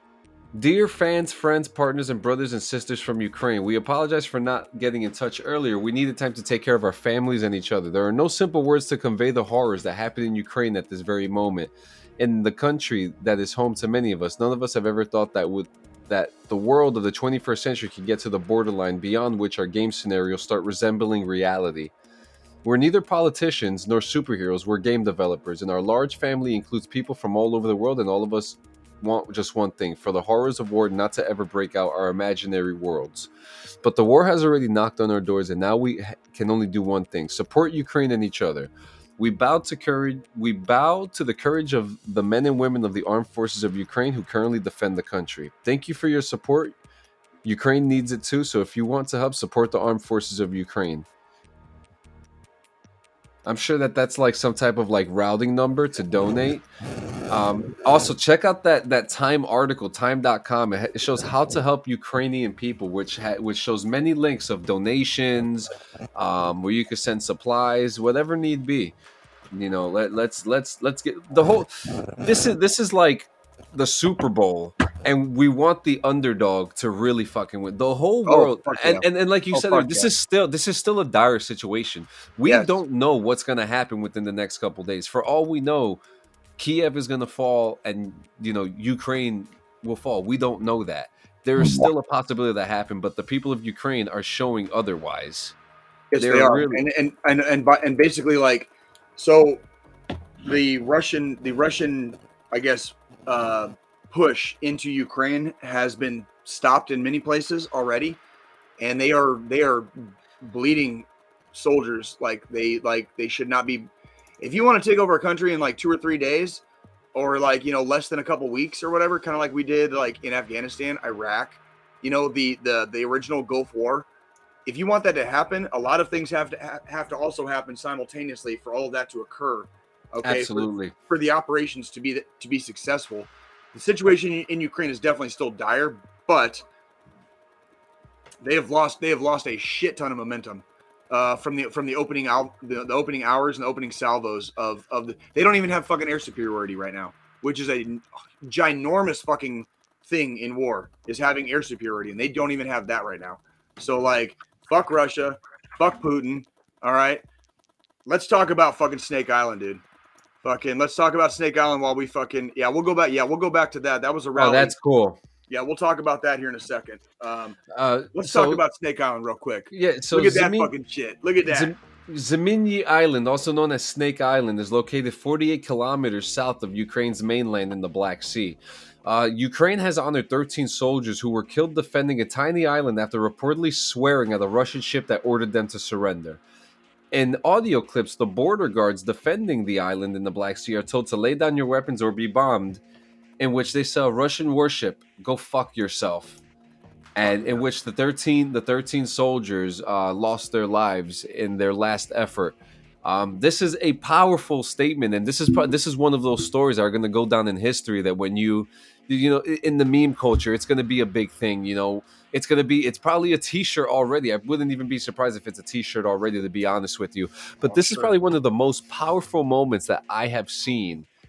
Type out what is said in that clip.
Dear fans, friends, partners, and brothers and sisters from Ukraine, we apologize for not getting in touch earlier. We needed time to take care of our families and each other. There are no simple words to convey the horrors that happen in Ukraine at this very moment. In the country that is home to many of us, none of us have ever thought that would that the world of the 21st century could get to the borderline beyond which our game scenarios start resembling reality. We're neither politicians nor superheroes, we're game developers, and our large family includes people from all over the world, and all of us want just one thing for the horrors of war not to ever break out our imaginary worlds. But the war has already knocked on our doors, and now we can only do one thing support Ukraine and each other. We bow to courage. We bow to the courage of the men and women of the armed forces of Ukraine who currently defend the country. Thank you for your support. Ukraine needs it too. So if you want to help support the armed forces of Ukraine, I'm sure that that's like some type of like routing number to donate. Um, also, check out that that Time article, time.com. It, shows how to help Ukrainian people, which ha- which shows many links of donations, um, where you could send supplies, whatever need be. You know, let, let's let's let's get the whole. This is this is like the Super Bowl, and we want the underdog to really fucking win. The whole Oh, world, fuck and, yeah. and and like you Oh, said, this yeah. is still this is still a dire situation. We Yes. don't know what's going to happen within the next couple days. For all we know, Kiev is going to fall, and you know Ukraine will fall. We don't know that. There is still a possibility that happened, but the people of Ukraine are showing otherwise. Yes, They're they are, really- and and and and, and basically like, so the Russian the Russian I guess uh, push into Ukraine has been stopped in many places already, and they are they are bleeding soldiers like they like they should not be. If you want to take over a country in like two or three days, or like you know less than a couple weeks or whatever, kind of like we did like in Afghanistan, Iraq, you know the the the original Gulf War if you want that to happen, a lot of things have to ha- have to also happen simultaneously for all of that to occur. Okay, Absolutely. For, the operations to be to be successful, the situation in- in Ukraine is definitely still dire, but they have lost they have lost a shit ton of momentum uh, from the from the opening out the, the opening hours and the opening salvos of of the. They don't even have fucking air superiority right now, which is a ginormous fucking thing in war is having air superiority, and they don't even have that right now. So like, fuck Russia, fuck Putin. All right, let's talk about fucking Snake Island, dude. Fucking, let's talk about Snake Island while we fucking yeah, we'll go back. Yeah, we'll go back to that. That was a Oh, that's cool. yeah, we'll talk about that here in a second. Um, Uh, let's so- talk about Snake Island real quick. yeah. So Look at that fucking shit. Look at that. Zem- Zeminy Island, also known as Snake Island, is located 48 kilometers south of Ukraine's mainland in the Black Sea. Uh, Ukraine has honored 13 soldiers who were killed defending a tiny island after reportedly swearing at a Russian ship that ordered them to surrender. In audio clips, the border guards defending the island in the Black Sea are told to lay down your weapons or be bombed, in which they sell Russian worship, go fuck yourself and in which the 13 the 13 soldiers uh, lost their lives in their last effort um, this is a powerful statement and this is pro- this is one of those stories that are going to go down in history that when you you know in the meme culture it's going to be a big thing you know? It's going to be it's probably a t-shirt already. I wouldn't even be surprised if it's a t-shirt already to be honest with you. But Oh, this is probably one of the most powerful moments that i have seen